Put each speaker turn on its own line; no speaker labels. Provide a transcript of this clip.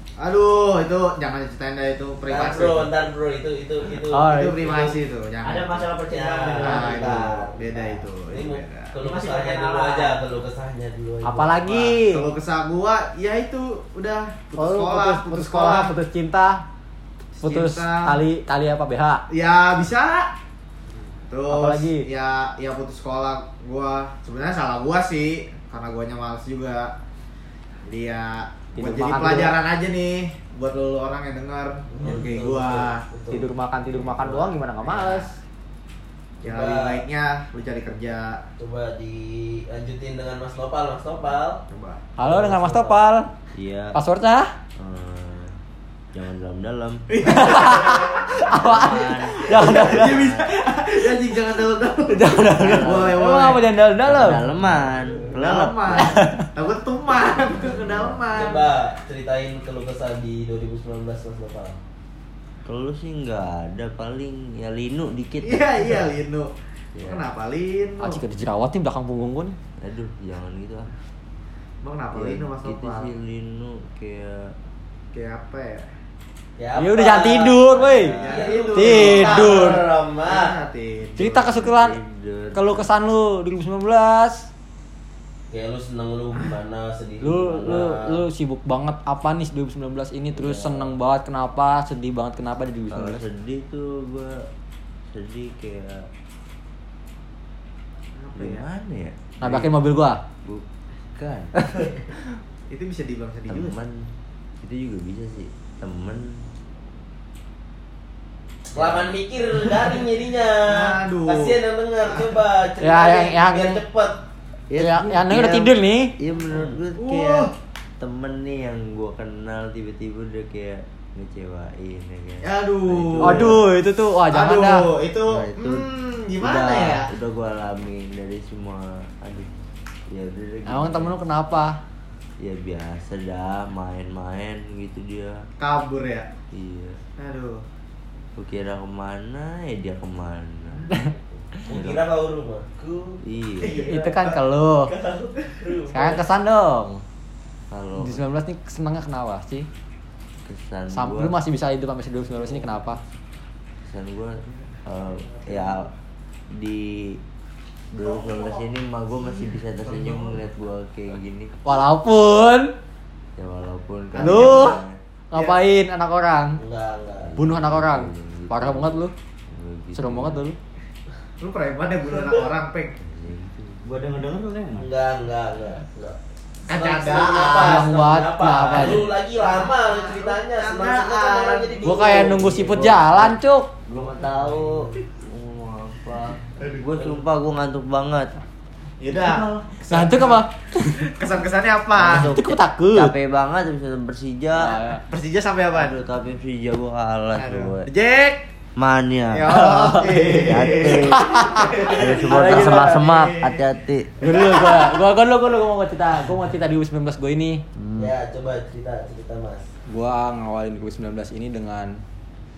aduh itu jangan ceritain dah itu
Ntar
privasi
bro, ntar bro itu itu itu.
Oh,
itu privasi itu jangan
Ada masalah percintaan
Ya.
dengan
Nah, itu
kita.
beda itu.
Ini
itu
mau
beda.
kalau
Ini masih
kesahnya
pengenalan.
dulu aja, kalau kesahnya dulu aja.
Apalagi?
Kalau kesal gua, ya itu udah putus
Oh,
sekolah, putus, sekolah,
putus cinta, putus
cinta.
tali tali apa BH?
Ya bisa. Terus
Apalagi?
ya ya putus sekolah gua. Sebenarnya salah gua sih karena guanya males juga. Jadi ya
Tidur
buat jadi
makan
pelajaran aja nih buat lo orang yang dengar
Hmm,
yang kayak
betul,
gua.
betul, betul.
Tidur makan tidur makan doang gimana nggak males?
Ya
Coba.
lebih baiknya lu cari kerja
Coba dilanjutin dengan Mas Nopal, Mas Nopal.
coba.
Halo dengan Mas Topal.
Iya.
Passwordnya?
Eh, jangan dalam-dalam.
Iya.
Apaan? Jangan dalam.
ya Jing, Iya, jangan dalam-dalam. Boleh,
Emang
boleh.
apa jangan dalam dalam?
Dalaman. Kelelep.
Kedalaman. Takut tuman, kedalaman.
Coba ceritain keluh kesah di 2019 Mas Nopal.
Kalau lu sih nggak ada paling ya linu dikit.
Iya iya Lino.
Iya.
Kenapa Lino?
Aci ada jerawat Ah, nih belakang punggung gue nih.
Aduh, jangan gitu ah.
Bang kenapa
Ya,
Lino Mas
gitu
Nopal?
sih linu kayak
Kayak apa ya?
Ya,
Ya
apa?
udah jangan tidur, woi.
Ya,
Tidur.
Tidur.
Ramah.
Nah, tidur.
Cerita kesukuran
Tidur.
kalau kesan lu 2019.
Kayak Ya, lu seneng lu gimana, sedih
Lu lu
gimana.
lu sibuk banget apa nih 2019 ini terus seneng banget kenapa, sedih banget kenapa di
kalau
2019?
sedih tuh gua sedih kayak
Apa ya?
gimana ya?
Nabrakin mobil gua.
Bukan.
Itu bisa dibilang sedih juga.
Temen itu juga bisa sih. Temen
Kelamaan mikir garing jadinya.
Aduh.
Kasihan yang denger, coba cerita
Ya, yang-
nih,
yang-
biar cepet.
Ya, yang denger udah
ya-
tidur nih.
Iya menurut gue
Wah.
kayak temen nih yang gua kenal tiba-tiba udah kayak ngecewain ya kan.
Aduh.
Nah, itu
Aduh, itu tuh wah jangan dah.
Aduh, itu,
Nah, itu
hmm, gimana
udah,
ya?
Udah gua alamin dari semua aduh. Ya udah deh,
Emang
gitu.
temen lu kenapa?
Ya biasa dah main-main gitu dia.
Kabur ya.
Iya.
Aduh.
Gua kira kemana ya dia kemana.
Kira kau rumahku.
iya.
Itu kan ke lu. Sekarang kesan dong.
Kalau
Di 19 nih senengnya kenapa sih?
kesan
Sam, lu
gua
masih bisa hidup sampai 2019 ini kenapa?
kesan gue ya di 2019 ini mah gue masih bisa tersenyum ngeliat gue kayak gini
Walaupun
ya walaupun
lu ngapain anak orang?
Enggak, enggak.
Bunuh anak orang. Parah banget lu.
Nggak gitu.
Serem banget lu.
Lu preman ya bunuh anak orang, Peng.
Ya gitu.
Gua denger-denger lu kan.
Enggak, enggak, enggak. enggak.
Kan
Senang-
ada.
senang apa?
Yang
senang
buat
apa?
kenapa?
Lu lagi lama lu ceritanya. Senang senang kan orang jadi
Gua kayak nunggu siput Hmm. jalan, Cuk.
gue nggak tahu mau apa gue sumpah gue ngantuk banget
Yaudah.
Nah, itu apa?
Ya Kesan-kesannya apa?
Ngantuk.
Ah, Itu gua takut.
capek banget bisa Persija
Ya, ya.
Persija sampai apa?
aduh tapi Persija gue kalah
Aduh.
tuh
Jack.
mania
Ya.
hati-hati ada supporter
Ada
semak
gitu.
semak hati-hati
Gua dulu gua. Gua gua dulu gua dulu gua mau cerita. Gua mau cerita di 19 gua ini.
Ya, coba cerita, cerita Mas.
gua ngawalin 2019 ini dengan